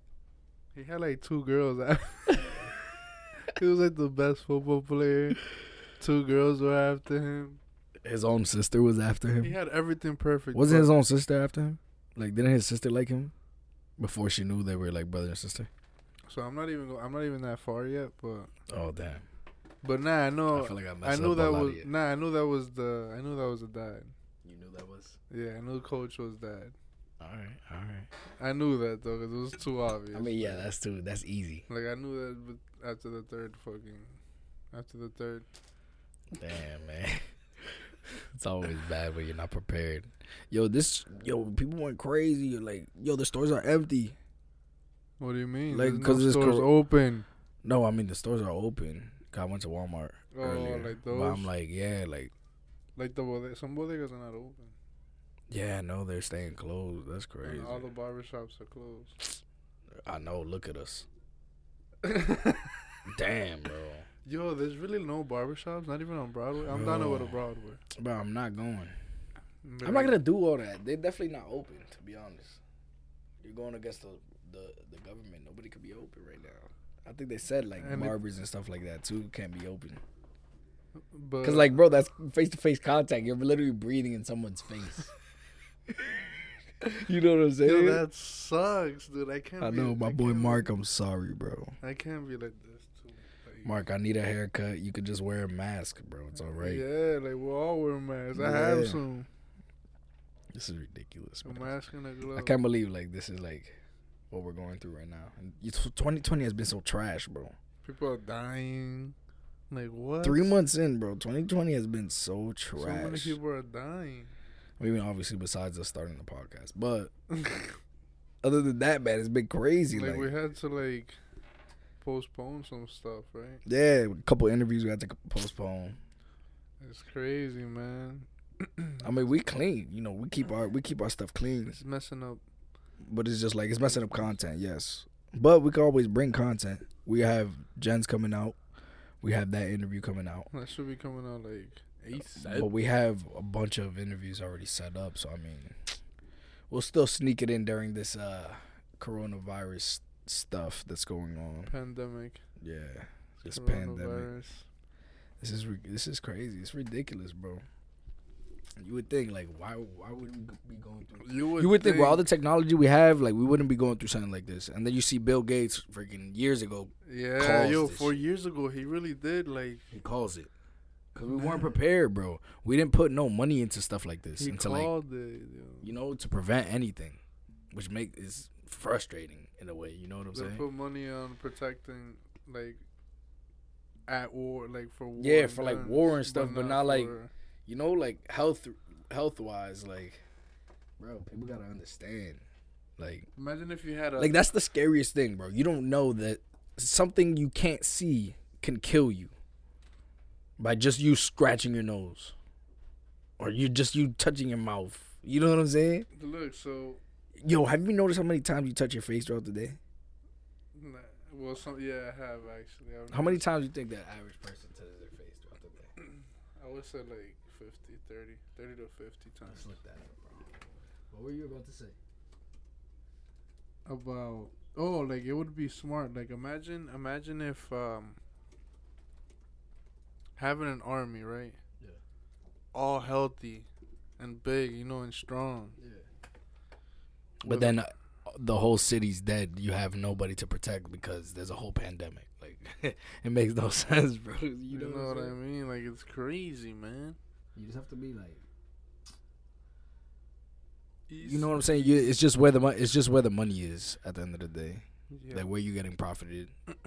He had like two girls. after- he was like the best football player. Two girls were after him. His own sister was after He him. had everything perfect. Wasn't his own sister after him? Like, didn't his sister like him before she knew they were like brother and sister? So I'm not even. go- I'm not even that far yet. But Oh damn! but nah, I know. I feel like I Oh, I messed knew up that that a lot was of you. nah. I knew that was the. I knew that was the dad. You knew that was. Yeah, I knew coach was dad. All right, all right. I knew that though, cause it was too obvious. I mean, yeah, that's too. That's easy. like I knew that, but after the third fucking, after the third, Damn, man. it's always bad when you're not prepared. Yo, this yo, people went crazy. You're like, yo, the stores are empty. what do you mean? Like, There's 'cause no it's stores cor- open. No, I mean the stores are open. 'Cause I went to Walmart Oh, earlier, like but those? I'm like, yeah, like, Like the bodega, some bodegas are not open. yeah, no, they're staying closed. That's crazy. And all the barbershops are closed. I know. Look at us. Damn, bro. Yo, there's really no barbershops, not even on Broadway. I'm down over to Broadway. Bro, I'm not going. I'm not gonna do all that. They're definitely not open. To be honest, you're going against the the, the government. Nobody could be open right now. I think they said like And it- Uh, barbers and stuff like that too can't be open. But Cause like, bro, that's face to face contact. You're literally breathing in someone's face. you know what I'm yo, saying? that sucks, dude. I can't. I be- know, my boy can't be- Mark. I'm sorry, bro. I can't be like this too. Like, Mark, I need a haircut. You could just wear a mask, bro. It's all right. Yeah, like we're all wearing masks. I have Yeah. some. This is ridiculous. A man. mask and a glove. I can't believe like this is like what we're going through right now. And you- 2020 has been so trash, bro. People are dying. Like what? Three months in, bro. 2020 has been so So many trash. people are dying. I mean, obviously, besides us starting the podcast, but other than that, man, it's been crazy. like Like, we had to like postpone some stuff, right? yeah, a couple interviews we had to c- postpone. It's crazy, man. I mean, we clean. You know, we keep our we keep our stuff clean, It's messing up. but it's just like it's messing up content. Yes, but we can always bring content. We have Jen's coming out. We have that interview coming out. That should be coming out like ASAP. Uh, But we have a bunch of interviews already set up, so I mean, we'll still sneak it in during this uh coronavirus stuff that's going on. Pandemic. Yeah, this pandemic. Coronavirus. This is ri- this is crazy. It's ridiculous, bro. You would think like why why would we be going through? You would, You would think think with all the technology we have, like we wouldn't be going through something like this. And then you see Bill Gates freaking years ago Yeah, caused yo, this four shit. years ago, he really did. Like, he calls it because we weren't prepared, bro. We didn't put no money into stuff like this he into like called it. Yo. you know, to prevent anything, which make is frustrating in a way. You know what I'm They saying? put money on protecting, like, at war, like, for war. Yeah, and for, like, guns, war and stuff, but not, like, for- You know, like health health wise, like, bro, people gotta understand, like, Imagine if you had a. like that's the scariest thing, bro. You don't know that something you can't see can kill you by just you scratching your nose, or you just you touching your mouth. You know what I'm saying? Look, so. Yo, have you noticed how many times you touch your face throughout the day? nah, Well, some, yeah, I have, actually. I've How many times do you think that average person touches their face throughout the day? I would say, like, 50, 30, 30 to 50 times. look that up, bro. What were you about to say? about oh like it would be smart like imagine imagine if um having an army right Yeah. all healthy and big you know and strong But then uh, the whole city's dead. You have nobody to protect because there's a whole pandemic. Like it makes no sense, bro. you You know, know, what i mean? mean like it's crazy man You just have to be like You know what I'm saying? You, it's just where the money it's just where the money is at the end of the day. yeah. Like where you getting profited,